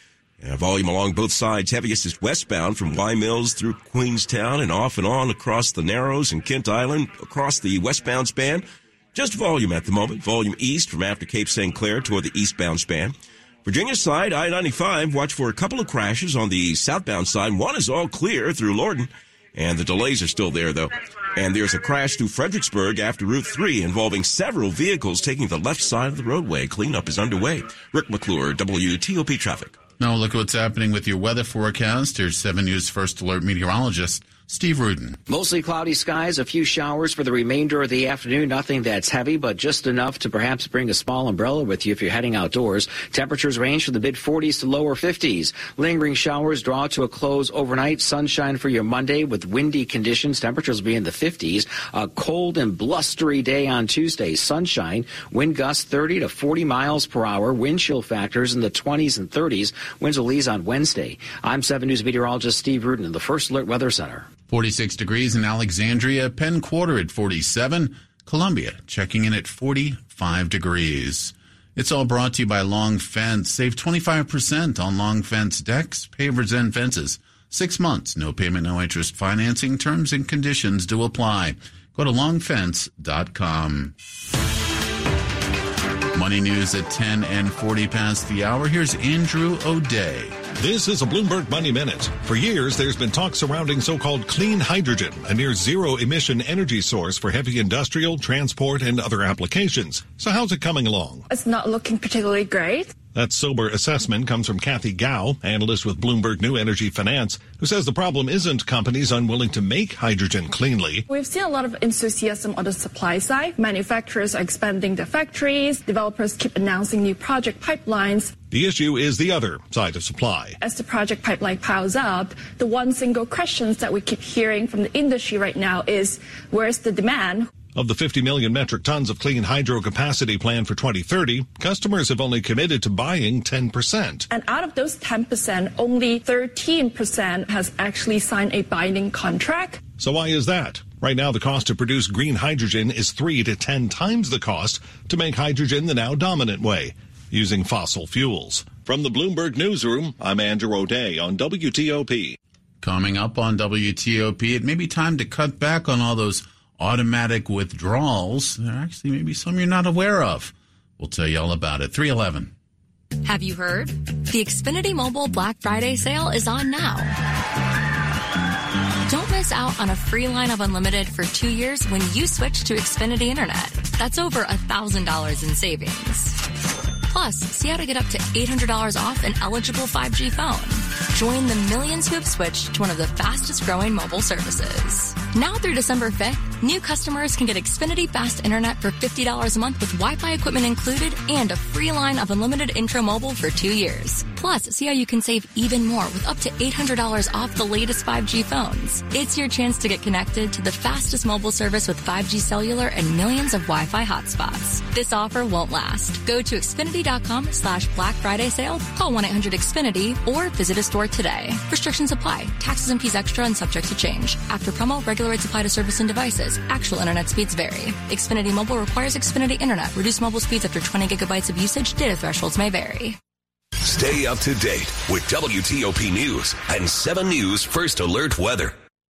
Uh, volume along both sides heaviest is westbound from Wye Mills through Queenstown and off and on across the Narrows and Kent Island across the westbound span. Just volume at the moment. Volume east from after Cape St. Clair toward the eastbound span. Virginia side, I-95, watch for a couple of crashes on the southbound side. One is all clear through Lorton, and the delays are still there, though. And there's a crash through Fredericksburg after Route 3 involving several vehicles taking the left side of the roadway. Cleanup is underway. Rick McClure, WTOP Traffic. Now look at what's happening with your weather forecast. Here's 7 News First Alert meteorologist Steve Rudin. Mostly cloudy skies, a few showers for the remainder of the afternoon. Nothing that's heavy, but just enough to perhaps bring a small umbrella with you if you're heading outdoors. Temperatures range from the mid 40s to lower 50s. Lingering showers draw to a close overnight. Sunshine for your Monday with windy conditions. Temperatures will be in the 50s. A cold and blustery day on Tuesday. Sunshine. Wind gusts 30 to 40 miles per hour. Wind chill factors in the 20s and 30s. Winds will ease on Wednesday. I'm 7 News meteorologist Steve Rudin in the First Alert Weather Center. 46 degrees in Alexandria, Penn Quarter at 47, Columbia checking in at 45 degrees. It's all brought to you by Long Fence. Save 25% on Long Fence decks, pavers, and fences. Six months, no payment, no interest financing. Terms and conditions do apply. Go to longfence.com. Money news at 10 and 40 past the hour. Here's Andrew O'Day. This is a Bloomberg Money Minute. For years, there's been talk surrounding so-called clean hydrogen, a near zero emission energy source for heavy industrial, transport, and other applications. So how's it coming along? It's not looking particularly great. That sober assessment comes from Kathy Gao, analyst with Bloomberg New Energy Finance, who says the problem isn't companies unwilling to make hydrogen cleanly. We've seen a lot of enthusiasm on the supply side. Manufacturers are expanding their factories. Developers keep announcing new project pipelines. The issue is the other side of supply. As the project pipeline piles up, the one single question that we keep hearing from the industry right now is where's the demand? Of the 50 million metric tons of clean hydro capacity planned for 2030, customers have only committed to buying 10%. And out of those 10%, only 13% has actually signed a binding contract. So why is that? Right now, the cost to produce green hydrogen is three to 10 times the cost to make hydrogen the now dominant way, using fossil fuels. From the Bloomberg Newsroom, I'm Andrew O'Day on WTOP. Coming up on WTOP, it may be time to cut back on all those automatic withdrawals. There are actually maybe some you're not aware of. We'll tell you all about it. 311. Have you heard? The Xfinity Mobile Black Friday sale is on now. Don't miss out on a free line of unlimited for two years when you switch to Xfinity Internet. That's over $1,000 in savings. Plus, see how to get up to $800 off an eligible 5G phone. Join the millions who have switched to one of the fastest growing mobile services. Now through December 5th, new customers can get Xfinity Fast Internet for $50 a month with Wi-Fi equipment included and a free line of unlimited intro mobile for two years. Plus, see how you can save even more with up to $800 off the latest 5G phones. It's your chance to get connected to the fastest mobile service with 5G cellular and millions of Wi-Fi hotspots. This offer won't last. Go to Xfinity.com slash Black Friday sale, call 1-800-XFINITY, or visit a store today. Restrictions apply. Taxes and fees extra and subject to change. After promo, regular rates apply to service and devices. Actual internet speeds vary. Xfinity Mobile requires Xfinity Internet. Reduced mobile speeds after 20 gigabytes of usage. Data thresholds may vary. Stay up to date with WTOP News and 7 News First Alert Weather.